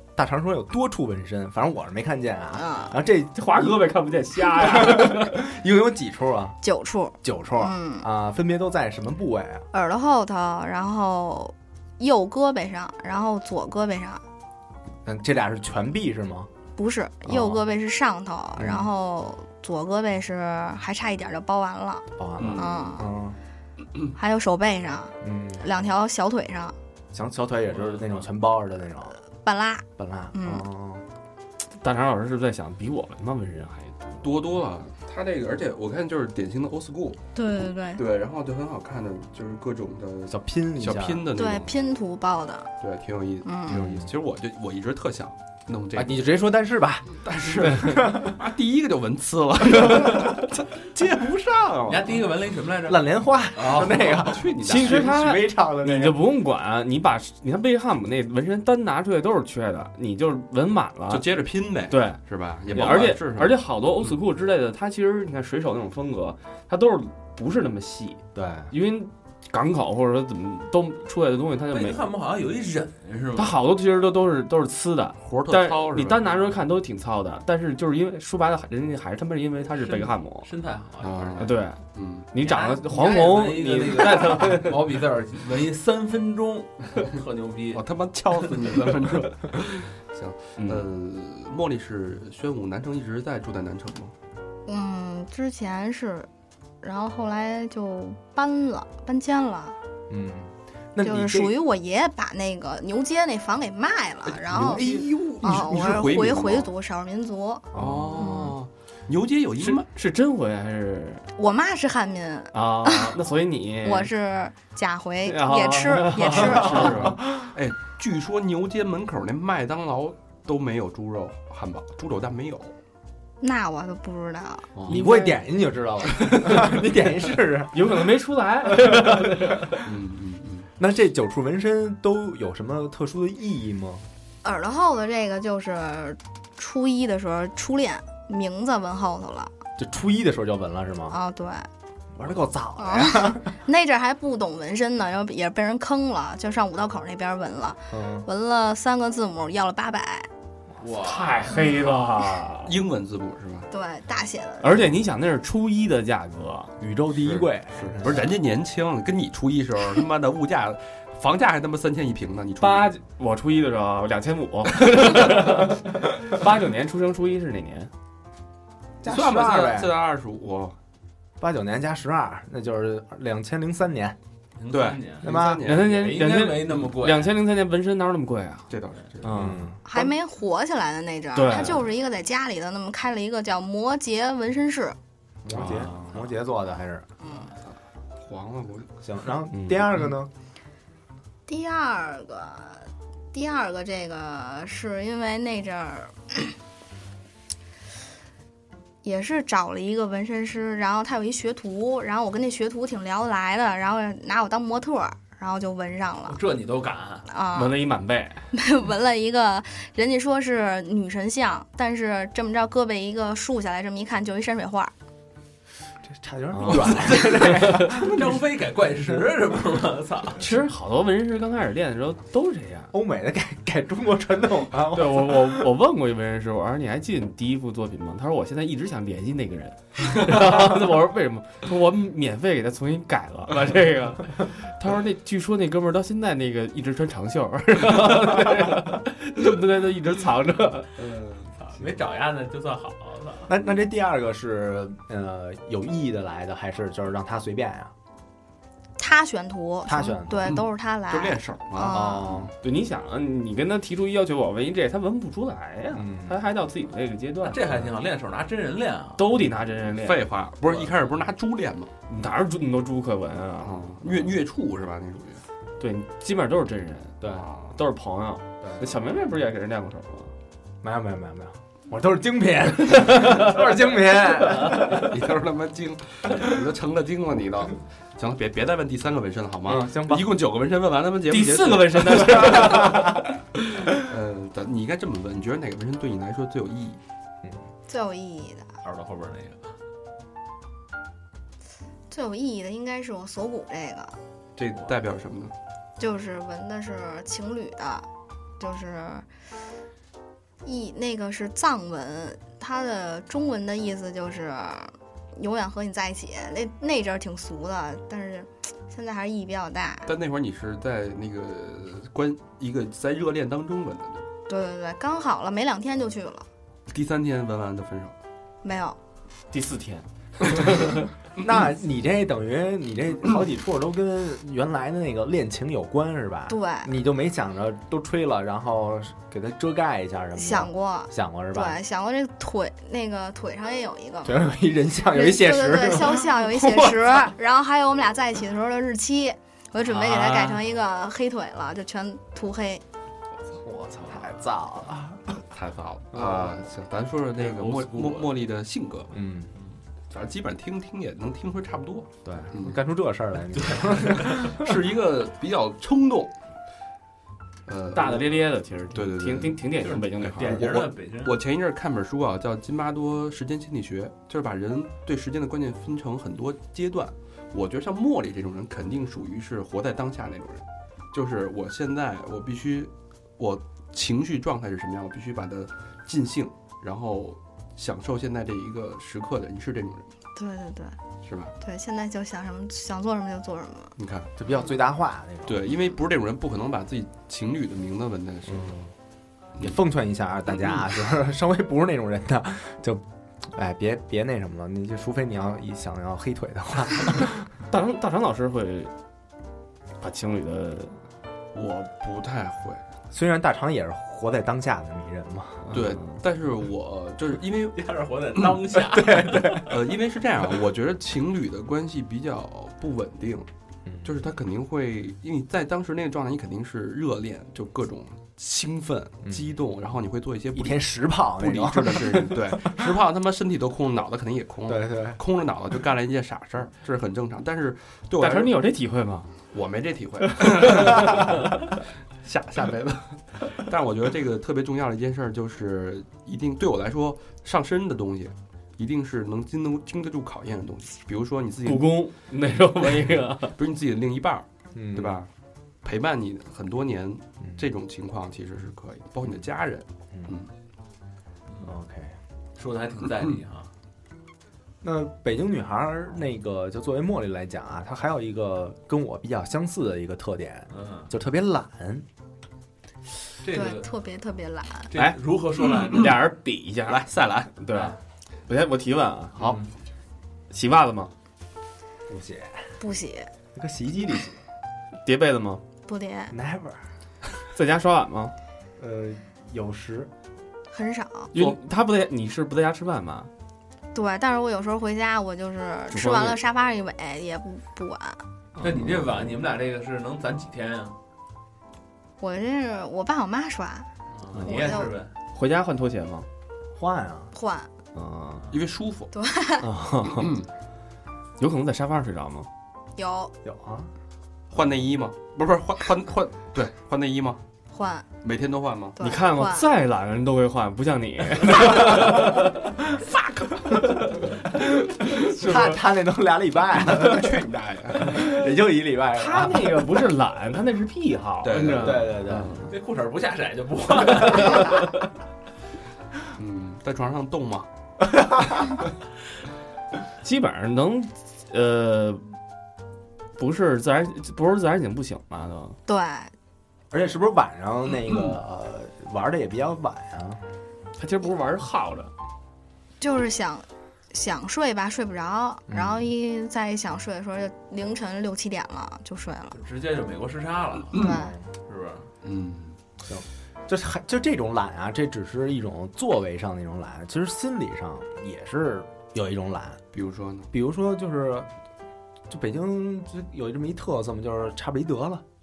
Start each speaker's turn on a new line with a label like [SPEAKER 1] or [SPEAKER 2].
[SPEAKER 1] 大肠说有多处纹身，反正我是没看见啊。
[SPEAKER 2] 嗯
[SPEAKER 1] 然，后这
[SPEAKER 3] 这华哥呗，看不见瞎呀。
[SPEAKER 1] 一共有几处啊？
[SPEAKER 2] 九处，
[SPEAKER 1] 九处
[SPEAKER 2] 嗯，
[SPEAKER 1] 啊，分别都在什么部位啊？
[SPEAKER 2] 耳朵后头，然后右胳膊上，然后左胳膊上，
[SPEAKER 1] 嗯，这俩是全臂是吗？
[SPEAKER 2] 不是右胳膊是上头，
[SPEAKER 4] 哦嗯
[SPEAKER 2] 然后左胳膊是还差一点就包完了，
[SPEAKER 1] 包完了。
[SPEAKER 4] 嗯
[SPEAKER 2] 嗯，
[SPEAKER 1] 嗯
[SPEAKER 2] 还有手背上，
[SPEAKER 1] 嗯，
[SPEAKER 2] 两条小腿上
[SPEAKER 1] 小小腿也就是那种全包着的那种，
[SPEAKER 2] 半拉，
[SPEAKER 1] 本来
[SPEAKER 2] 嗯
[SPEAKER 1] 哦，
[SPEAKER 3] 大肠老师是不是在想，比我们他妈纹身还多？
[SPEAKER 4] 多多了。他这个，而且我看就是典型的 old school，
[SPEAKER 2] 对对对，
[SPEAKER 4] 对，然后就很好看的，就是各种的
[SPEAKER 1] 小拼一
[SPEAKER 4] 小
[SPEAKER 1] 下，
[SPEAKER 4] 拼的那
[SPEAKER 2] 对
[SPEAKER 4] 种，
[SPEAKER 2] 拼图包的，
[SPEAKER 4] 对，挺有意思，
[SPEAKER 2] 嗯
[SPEAKER 4] 挺有意思。其实我就我一直特想弄这
[SPEAKER 1] 啊，
[SPEAKER 4] 个，
[SPEAKER 1] 你就直接说但是吧，
[SPEAKER 4] 但是妈第一个就纹刺了， 接不上 哦
[SPEAKER 5] 你家第一个纹了一什么来着？
[SPEAKER 1] 烂莲花
[SPEAKER 5] 啊，
[SPEAKER 1] 那个，
[SPEAKER 4] 去你
[SPEAKER 3] 其实他
[SPEAKER 1] 许巍唱的那
[SPEAKER 3] 你
[SPEAKER 1] 个
[SPEAKER 3] 就，不用管，你把你看贝克汉姆那纹身单拿出来都是缺的，你就是纹满
[SPEAKER 4] 就
[SPEAKER 3] 了。
[SPEAKER 4] 接着拼呗，
[SPEAKER 3] 对，
[SPEAKER 4] 是吧？也
[SPEAKER 3] 而且而且
[SPEAKER 4] 且
[SPEAKER 3] 好多欧 school 之类的，它其实你看水手那种风格，它都是不是那么细，
[SPEAKER 1] 对，
[SPEAKER 3] 因为港口或者说怎么都出来的东西，它就
[SPEAKER 5] 贝
[SPEAKER 3] 没
[SPEAKER 5] 克。汉姆好像有一忍是
[SPEAKER 3] 它
[SPEAKER 5] 吗？
[SPEAKER 3] 好多其实都都是都是呲的，
[SPEAKER 4] 活儿特
[SPEAKER 3] 但
[SPEAKER 4] 糙，
[SPEAKER 3] 是你
[SPEAKER 4] 是吧
[SPEAKER 3] 单拿出来看都挺糙的，但是就是因为说白了，人家还是他们是因为他是
[SPEAKER 5] 是
[SPEAKER 3] 贝克汉姆，
[SPEAKER 5] 身材好
[SPEAKER 4] 啊
[SPEAKER 5] 啊，
[SPEAKER 3] 对
[SPEAKER 4] 嗯，
[SPEAKER 3] 你长得
[SPEAKER 5] 你
[SPEAKER 3] 黄
[SPEAKER 5] 还
[SPEAKER 3] 宏，
[SPEAKER 5] 纹一个
[SPEAKER 3] 你
[SPEAKER 5] 那个
[SPEAKER 3] 再 他
[SPEAKER 5] 毛笔字儿纹一三分钟，特牛逼
[SPEAKER 4] 我。他妈敲死你了，反正。 呃
[SPEAKER 3] 嗯，，
[SPEAKER 4] 茉莉是宣武南城一直在住在南城吗？
[SPEAKER 2] 嗯，之前是，然后后来就搬了，搬迁了。
[SPEAKER 1] 嗯，那
[SPEAKER 2] 就
[SPEAKER 1] 你
[SPEAKER 2] 是
[SPEAKER 1] 这
[SPEAKER 2] 属于我爷爷把那个牛街那房给卖了，然后
[SPEAKER 4] 哎呦，
[SPEAKER 2] 哦，
[SPEAKER 4] 你
[SPEAKER 2] 我
[SPEAKER 4] 是
[SPEAKER 2] 是
[SPEAKER 4] 回
[SPEAKER 2] 回
[SPEAKER 4] 吗
[SPEAKER 2] 回族少数民族，
[SPEAKER 4] 哦，牛街有一
[SPEAKER 3] 是
[SPEAKER 4] 卖
[SPEAKER 3] 是真回还是
[SPEAKER 2] 我妈是汉民，
[SPEAKER 3] 啊？那所以你
[SPEAKER 2] 我是假回，
[SPEAKER 3] 啊
[SPEAKER 2] 也吃也吃，
[SPEAKER 4] 哎，据说牛街门口那麦当劳都没有猪肉汉堡，猪肘蛋没有。
[SPEAKER 2] 那我都不知道。
[SPEAKER 1] 哦你不会点一你就知道了， 你点一试试。
[SPEAKER 3] 有可能没出来。
[SPEAKER 4] 嗯嗯嗯，
[SPEAKER 1] 那这九处纹身都有什么特殊的意义吗？
[SPEAKER 2] 耳朵后头这个就是初一的时候初恋，名字纹后头了
[SPEAKER 1] 就初一的时候就纹了是吗？
[SPEAKER 2] 啊、对，
[SPEAKER 1] 玩的够早的
[SPEAKER 2] 啊
[SPEAKER 1] 呀，
[SPEAKER 2] 那阵儿还不懂纹身呢，然后也被人坑了，就上五道口那边纹了，
[SPEAKER 1] 嗯，
[SPEAKER 2] 纹了三个字母，要了八百，
[SPEAKER 5] 哇，
[SPEAKER 3] 太黑了。
[SPEAKER 4] 英文字母是吧？
[SPEAKER 2] 对，大写的，
[SPEAKER 3] 而且你想，那是初一的价格，
[SPEAKER 1] 宇宙第一贵
[SPEAKER 4] 是不是人家年轻，跟你初一时候他妈的物价，房价还他妈三千一平呢，你初一
[SPEAKER 3] 八我初一的时候两千五，八九年出生，初一是哪年？
[SPEAKER 1] 加
[SPEAKER 4] 算
[SPEAKER 1] 十
[SPEAKER 4] 吧，
[SPEAKER 1] 二
[SPEAKER 4] 现在现
[SPEAKER 1] 呗，
[SPEAKER 4] 在二十五，
[SPEAKER 1] 八九年加十二，那就是两千零三年，
[SPEAKER 5] 零
[SPEAKER 4] 对
[SPEAKER 5] 三年
[SPEAKER 1] 对吧？
[SPEAKER 3] 两千年
[SPEAKER 5] 应
[SPEAKER 3] 两
[SPEAKER 5] 该
[SPEAKER 3] 千
[SPEAKER 5] 没那么贵，
[SPEAKER 3] 两千零三年纹身哪有那么贵啊？
[SPEAKER 4] 这倒是，这倒是
[SPEAKER 1] 嗯，
[SPEAKER 2] 还没火起来的那阵
[SPEAKER 3] 对
[SPEAKER 2] 儿，他就是一个在家里的那么开了一个叫摩羯纹身室，
[SPEAKER 3] 嗯
[SPEAKER 1] 摩羯
[SPEAKER 4] 啊
[SPEAKER 1] 摩羯座的还是
[SPEAKER 2] 嗯，
[SPEAKER 4] 黄了我
[SPEAKER 1] 行。然后
[SPEAKER 3] 嗯
[SPEAKER 1] 第二个呢，
[SPEAKER 2] 第二个，第二个这个是因为那阵儿。嗯也是找了一个纹身师，然后他有一学徒，然后我跟那学徒挺聊得来的，然后拿我当模特儿，然后就纹上了
[SPEAKER 5] 这你都敢？
[SPEAKER 2] 啊。
[SPEAKER 3] 纹了一满背，
[SPEAKER 2] 纹了一个，人家说是女神像，但是这么着胳膊一个竖下来，这么一看就一山水画。
[SPEAKER 1] 这差点
[SPEAKER 3] 啊
[SPEAKER 1] 远了。
[SPEAKER 5] 张飞改怪石，这不是吗？操！
[SPEAKER 3] 其实好多纹身师刚开始练的时候都是这样。
[SPEAKER 1] 欧美的改 改中国传统啊，
[SPEAKER 3] 对我我我问过一纹身师，我说你还记得你第一幅作品吗？他说我现在一直想联系那个人。然后我说为什么？他说我免费给他重新改了，把这个。他说那据说那哥们儿到现在那个一直穿长袖，对不对？都一直藏着。
[SPEAKER 5] 操没找丫的就算好了。
[SPEAKER 1] 那那这第二个是呃有意义的来的，还是就是让他随便呀？
[SPEAKER 2] 他选图，
[SPEAKER 1] 他选图
[SPEAKER 2] 对，
[SPEAKER 4] 嗯
[SPEAKER 2] 都是他来。
[SPEAKER 4] 就练手嘛，
[SPEAKER 2] 啊哦，
[SPEAKER 3] 对，你想啊，你跟他提出一要求，我纹一这，他纹不出来呀、
[SPEAKER 1] 嗯
[SPEAKER 3] 他还到自己那个阶段，
[SPEAKER 5] 这还挺好，练手拿真人练啊。
[SPEAKER 3] 都得拿真人练，
[SPEAKER 4] 废话，不是一开始不是拿猪练吗？
[SPEAKER 3] 你哪有猪那么多猪可纹啊？
[SPEAKER 1] 哦
[SPEAKER 4] 啊，虐虐畜是吧？那属于
[SPEAKER 3] 对，你基本上都是真人，
[SPEAKER 1] 对
[SPEAKER 4] 啊
[SPEAKER 3] 都是朋友。那
[SPEAKER 1] 对，
[SPEAKER 3] 小明妹不是也给人练过手吗？
[SPEAKER 1] 没有没有没有没有，我都是精 品，都是精 品。
[SPEAKER 4] 你都是他妈精，你都成了精了，你都。行了，别别再问第三个纹身了，好吗
[SPEAKER 1] 嗯，？行吧
[SPEAKER 4] 一。共九个纹身问完，咱们节目
[SPEAKER 3] 第
[SPEAKER 4] 结束
[SPEAKER 3] 四个，纹身的是
[SPEAKER 4] 嗯，咱你应该这么问，你觉得哪个纹身对你来说最有意义？
[SPEAKER 2] 最有意义的，
[SPEAKER 5] 耳朵后边那个，
[SPEAKER 2] 最有意义的应该是我锁骨这个，
[SPEAKER 4] 这代表什么呢？
[SPEAKER 2] 就是纹的是情侣的，就是意那个是藏文，它的中文的意思就是永远和你在一起。那那阵儿挺俗的，但是现在还是意义比较大。
[SPEAKER 4] 但那会儿你是在那个关一个在热恋当中纹的，对吧
[SPEAKER 2] 对对对，刚好了，没两天就去了，
[SPEAKER 4] 第三天纹完就分手。
[SPEAKER 2] 没有。
[SPEAKER 3] 第四天，
[SPEAKER 1] 嗯那你这等于你这好几处都跟原来的那个恋情有关是吧？
[SPEAKER 2] 对，
[SPEAKER 5] 啊
[SPEAKER 1] 你就没想着都吹了，然后给它遮盖一下什么的？
[SPEAKER 2] 想过，
[SPEAKER 1] 想过是吧？
[SPEAKER 2] 对，想过这腿那个腿上也有一个嘛，
[SPEAKER 1] 觉得有一人 像，有一写
[SPEAKER 2] 对对对，
[SPEAKER 1] 实，
[SPEAKER 2] 肖像有一写实，然后还有我们俩在一起的时候的日期，我就准备给它改成一个黑腿了，就全涂黑。
[SPEAKER 1] 我操，太燥了。
[SPEAKER 4] 太糟了啊！行，咱说说那个茉
[SPEAKER 5] Old school
[SPEAKER 4] 茉茉莉的性格，
[SPEAKER 1] 嗯，
[SPEAKER 4] 反正基本上听听也能听出差不多，
[SPEAKER 1] 对，
[SPEAKER 4] 嗯
[SPEAKER 1] 干出这事儿来，你
[SPEAKER 4] 是一个比较冲动，呃，
[SPEAKER 3] 大大咧咧的，其实
[SPEAKER 4] 对对对
[SPEAKER 3] 挺挺挺典型北京女孩
[SPEAKER 5] 典
[SPEAKER 3] 儿。
[SPEAKER 5] 型的北京人。
[SPEAKER 4] 我前一阵儿看本书啊，叫《津巴多时间心理学》，就是把人对时间的观念分成很多阶段。我觉得像茉莉这种人，肯定属于是活在当下那种人，就是我现在我必须，我情绪状态是什么样，我必须把它尽兴，然后享受现在这一个时刻的。你是这种人
[SPEAKER 2] 对对对
[SPEAKER 4] 是吧？
[SPEAKER 2] 对，现在就想什么想做什么就做什么。
[SPEAKER 4] 你看，
[SPEAKER 1] 就比较最大化那种。
[SPEAKER 4] 对，因为不是这种人，不可能把自己情侣的名字纹在身上。
[SPEAKER 1] 嗯，也奉劝一下啊，大家啊，就是稍微不是那种人的，就，哎，别别那什么了，你就除非你要一想要黑腿的 话，
[SPEAKER 3] 大成大成老师会把情侣的
[SPEAKER 4] 我不太会。
[SPEAKER 1] 虽然大肠也是活在当下的迷人嘛，
[SPEAKER 4] 对
[SPEAKER 3] 嗯，
[SPEAKER 4] 但是我就是因为
[SPEAKER 5] 第二活在当下，
[SPEAKER 4] 呃，因为是这样啊，我觉得情侣的关系比较不稳定，
[SPEAKER 1] 嗯
[SPEAKER 4] 就是他肯定会，因为你在当时那个状态，你肯定是热恋，就各种兴奋、
[SPEAKER 1] 嗯
[SPEAKER 4] 激动，然后你会做一些
[SPEAKER 1] 一
[SPEAKER 4] 不理
[SPEAKER 1] 天十炮
[SPEAKER 4] 不
[SPEAKER 1] 那
[SPEAKER 4] 理
[SPEAKER 1] 种。
[SPEAKER 4] 智的事 情，对，实怕他妈身体都空了，脑袋肯定也空了，
[SPEAKER 1] 对对，
[SPEAKER 4] 空着脑袋就干了一件傻事儿，这是很正常。但是对我
[SPEAKER 3] 大
[SPEAKER 4] 来说
[SPEAKER 3] 成，你，有这体会吗？
[SPEAKER 4] 我没这体会，下下辈子。但是我觉得这个特别重要的一件事儿，就是一定对我来说上身的东西，一定是能经得经得住考验的东西。比如说你自己，
[SPEAKER 3] 故宫那时候纹一个，
[SPEAKER 4] 比如你自己的另一半儿，
[SPEAKER 1] 嗯，
[SPEAKER 4] 对？吧？陪伴你很多年，
[SPEAKER 1] 嗯
[SPEAKER 4] 这种情况其实是可以，包括你的家人。
[SPEAKER 1] 嗯，OK。嗯
[SPEAKER 5] 说的还挺在理哈。
[SPEAKER 1] 那北京女孩儿那个，就作为茉莉来讲啊，她还有一个跟我比较相似的一个特点，
[SPEAKER 5] 嗯，
[SPEAKER 1] 就特别懒。
[SPEAKER 5] 这
[SPEAKER 2] 对，
[SPEAKER 5] 个
[SPEAKER 2] 特别特别懒。
[SPEAKER 5] 这
[SPEAKER 3] 来
[SPEAKER 5] 如何说来着？
[SPEAKER 3] 俩人比一下。，
[SPEAKER 4] 再来，
[SPEAKER 3] 对，我先我提问啊，好
[SPEAKER 1] 嗯，
[SPEAKER 3] 洗袜子吗？
[SPEAKER 1] 不洗，
[SPEAKER 2] 不洗
[SPEAKER 1] 搁洗衣机里洗
[SPEAKER 3] 叠被子吗？
[SPEAKER 2] 不叠，
[SPEAKER 1] ，never。
[SPEAKER 3] 在家刷碗吗？
[SPEAKER 1] 呃，有时
[SPEAKER 2] 很少。啊
[SPEAKER 3] 因为他不在，你是不在家吃饭吧？
[SPEAKER 2] 对，但是我有时候回家，我就是
[SPEAKER 1] 主
[SPEAKER 2] 吃
[SPEAKER 1] 观
[SPEAKER 2] 完
[SPEAKER 1] 的
[SPEAKER 2] 了沙发上一尾也不不管。
[SPEAKER 5] 那你这碗，你们俩这个是能攒几天呀？
[SPEAKER 2] 我这是我爸我妈刷
[SPEAKER 5] 啊你也是呗？
[SPEAKER 3] 回家换拖鞋吗？
[SPEAKER 1] 换啊，
[SPEAKER 2] 换，
[SPEAKER 3] 啊、
[SPEAKER 4] 因为舒服。
[SPEAKER 3] 有可能在沙发上睡着吗？
[SPEAKER 2] 有
[SPEAKER 1] 有啊，
[SPEAKER 4] 换内衣吗？不是不是，换换换，对，换内衣吗？
[SPEAKER 2] 换。
[SPEAKER 4] 每天都换吗？
[SPEAKER 2] 对
[SPEAKER 3] 你看过，
[SPEAKER 2] 换
[SPEAKER 3] 再懒的人都会换，不像 你。
[SPEAKER 1] 他他那都俩礼拜，
[SPEAKER 4] 去你大 爷！
[SPEAKER 1] 也就一礼拜。啊
[SPEAKER 3] 他那个不是懒，他那是癖好。
[SPEAKER 4] 对
[SPEAKER 3] 你知道吗
[SPEAKER 1] 对对对，
[SPEAKER 5] 这裤衩不下色就不换。
[SPEAKER 4] 嗯，在床上动吗？
[SPEAKER 3] 基本上能，呃，不是自然，不是自然醒不醒嘛都。
[SPEAKER 2] 对，
[SPEAKER 1] 而且是不是晚上那个呃玩的也比较晚啊？
[SPEAKER 3] 他其实不是玩儿耗着，
[SPEAKER 2] 就是想想睡吧，睡不着，
[SPEAKER 1] 嗯
[SPEAKER 2] 然后一再一想睡的时候，就凌晨六七点了就睡了。
[SPEAKER 5] 直接就美国时差了，
[SPEAKER 2] 对，
[SPEAKER 5] 是不是？
[SPEAKER 4] 嗯，
[SPEAKER 1] 就是还就这种懒啊，这只是一种作为上的一种懒，其实心理上也是有一种懒。
[SPEAKER 4] 比如说呢？
[SPEAKER 1] 比如说就是，就北京就有这么一特色嘛，就是差不离得了，